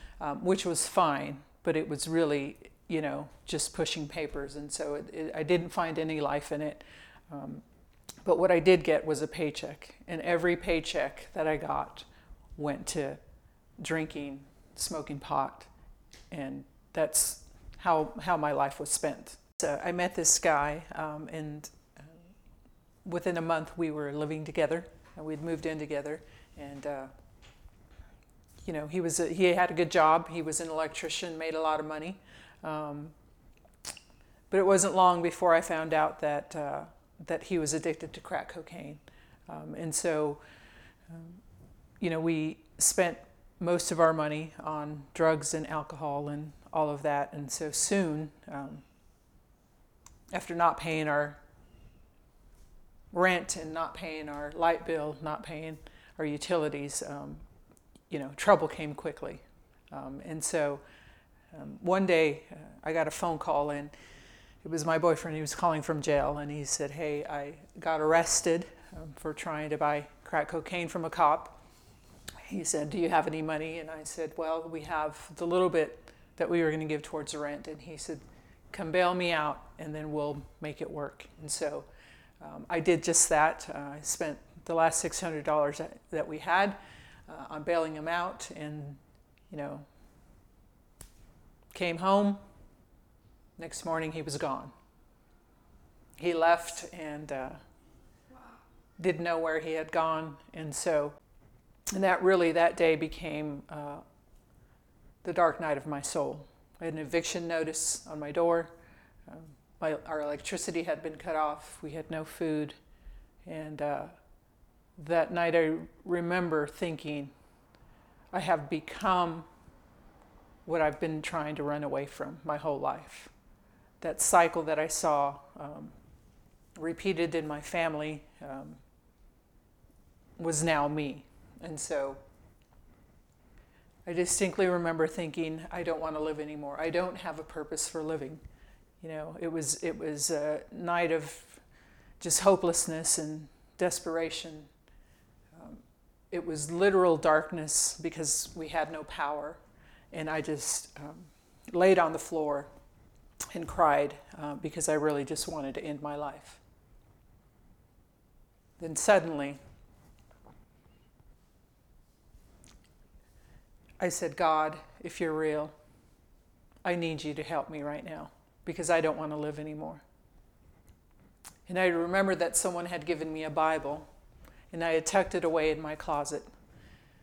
um, which was fine, but it was really, you know, just pushing papers, and so it, it, I didn't find any life in it. Um, but what I did get was a paycheck, and every paycheck that I got went to drinking, smoking pot, and that's how how my life was spent. So I met this guy, um, and within a month we were living together and we'd moved in together and uh, you know he was a, he had a good job he was an electrician made a lot of money um, but it wasn't long before I found out that uh, that he was addicted to crack cocaine um, and so um, you know we spent most of our money on drugs and alcohol and all of that and so soon um, after not paying our rent and not paying our light bill, not paying our utilities, um, you know, trouble came quickly. Um, and so um, one day uh, I got a phone call and it was my boyfriend. He was calling from jail and he said, Hey, I got arrested um, for trying to buy crack cocaine from a cop. He said, Do you have any money? And I said, Well, we have the little bit that we were going to give towards the rent. And he said, Come bail me out and then we'll make it work. And so um, I did just that. Uh, I spent the last $600 that, that we had uh, on bailing him out and, you know, came home. Next morning, he was gone. He left and uh, didn't know where he had gone. And so, and that really, that day became uh, the dark night of my soul. I had an eviction notice on my door. Um, my, our electricity had been cut off. We had no food. And uh, that night I remember thinking, I have become what I've been trying to run away from my whole life. That cycle that I saw um, repeated in my family um, was now me. And so I distinctly remember thinking, I don't want to live anymore. I don't have a purpose for living. You know, it was it was a night of just hopelessness and desperation. Um, it was literal darkness because we had no power, and I just um, laid on the floor and cried uh, because I really just wanted to end my life. Then suddenly, I said, God, if you're real, I need you to help me right now because I don't want to live anymore. And I remember that someone had given me a Bible and I had tucked it away in my closet.